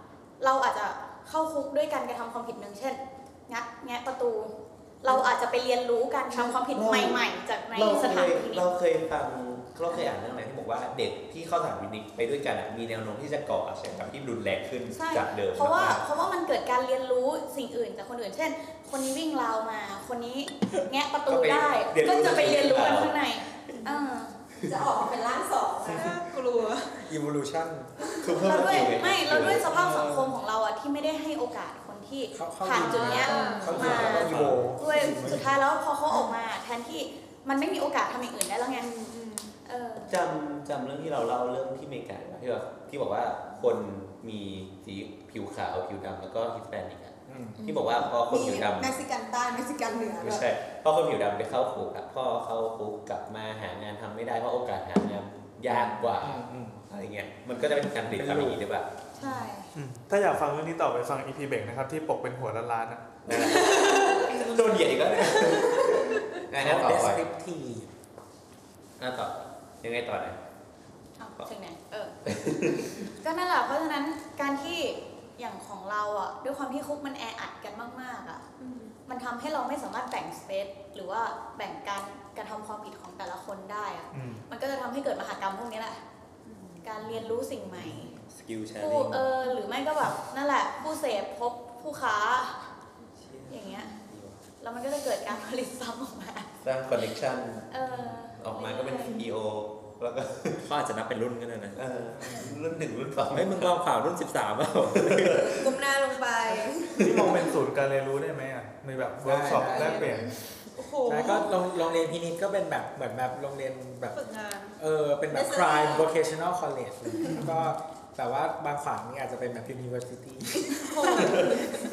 เราอาจจะเข้าคุกด้วยการกระทำความผิดหนึ่งเช่น งัดแงะประตู เราอาจจะไปเรียนรู้การทำความผิด เรา ใหม่ ๆ จากใน เรา ส เค ถาน ย พินิจ เราเคยฟังเราเคยอ่านเรื่องไหนที่บอกว่าเด็กที่เข้าสถานวินิจไปด้วยกันอะมีแนวโน้มที่จะก่ออาชญากรรมที่รุนแรงขึ้น ใช่ จากเดิม เพราะว่าม ก เพราะว่ามันเกิดการเรียนรู้สิ่งอื่นจากคนอื่น เช่น คนนี้วิ่งราวมา คนนี้แงะประตูได้ ก็จะไปเรียนรู้กันข้างในเออ จะออกมาเป็นร่างสองนะ กลัว อีวลูชั่น ๆคือเพิ่ม เราด้วย อีกล ไม่เราด้วยสภาพสังคมของเราอ่ะที่ไม่ได้ให้โอกาสคนที่ เขาเขา ผ่านจุดเนี้ย เขา มา เขียนว่าอีโว ด้วยสุดท้ายแล้วพอเขาออกมาแทนที่มันไม่มีโอกาสทำอย่างอื่นได้แล้วไงเออ จำจำเรื่องที่เราเล่าเรื่องที่อเมริกาได้ไหมที่แบบที่บอกว่าคนมีสีผิวขาวผิวดำแล้วก็ฮิสแปนิกอะ อืม ที่บอกว่าพอคน มี ผิว เม็ก ดำ ซิกันใต้เม็กซิกันเหนือ ไม่ใช่พอคนผิวดำไปเข้าคุกอะพอเข้าคุกกลับมาหางานทำไม่ได้เพราะโอกาสหางานยากกว่าอะไรเงี้ยมันก็จะเป็นการติดคำอย่างนี้ได้ป่ะ ใช่ ถ้าอยากฟังเรื่องนี้ต่อไปฟังอีพีเบกนะครับ ที่ปกเป็นหัวล้านล้านๆนะ นั่นแหละโดนเหยียดอีกแล้วเนี่ยอ่ะ งั้นต่อไปอ่ะต่อยังไงต่อนะ เอาถึงไหนเออ ก็นั่นแหละเพราะฉะนั้นการที่อย่างของเราอ่ะ ด้วยความที่คุกมันแออัดกันมาก ๆ อ่ะ มันทำให้เราไม่สามารถแบ่งสเปซหรือว่าแบ่งการการทำความผิดของแต่ละคนได้อ่ะ อืม มันก็จะทำให้เกิดมหากรรมพวกนี้แหละ การเรียนรู้สิ่งใหม่ สกิลแชร์ ผู้ ลิง เออหรือไม่ก็แบบนั่นแหละ ผู้เสพพบผู้ค้า อย่างเงี้ย แล้วมันก็จะเกิดการผลิตซ้ำออกมา สร้างคอนเนคชั่น เออ ออกมาก็เป็น รื่ย ซีโอแล้วก็ เขาอาจจะนับเป็นรุ่นก็ได้นะ เออรุ่นหนึ่งรุ่นสอง เฮ้ยมึงลองข่าวรุ่น 13เปล่า กุมหน้าลงไป นี่มองเป็นศูนย์การเรียนรู้ได้ไหมอ่ะในแบบเวิร์กช็อป ได้ แลกเปลี่ยน โอ้โห แล้วก็โรงโรงเรียนพินิจก็เป็นแบบเหมือนแบบโรงเรียนแบบ ฝึกงาน เออเป็นแบบ Nursery crime vocational college แล้วก็แต่ว่าบางฝั่งนี่อาจจะเป็นแบบ university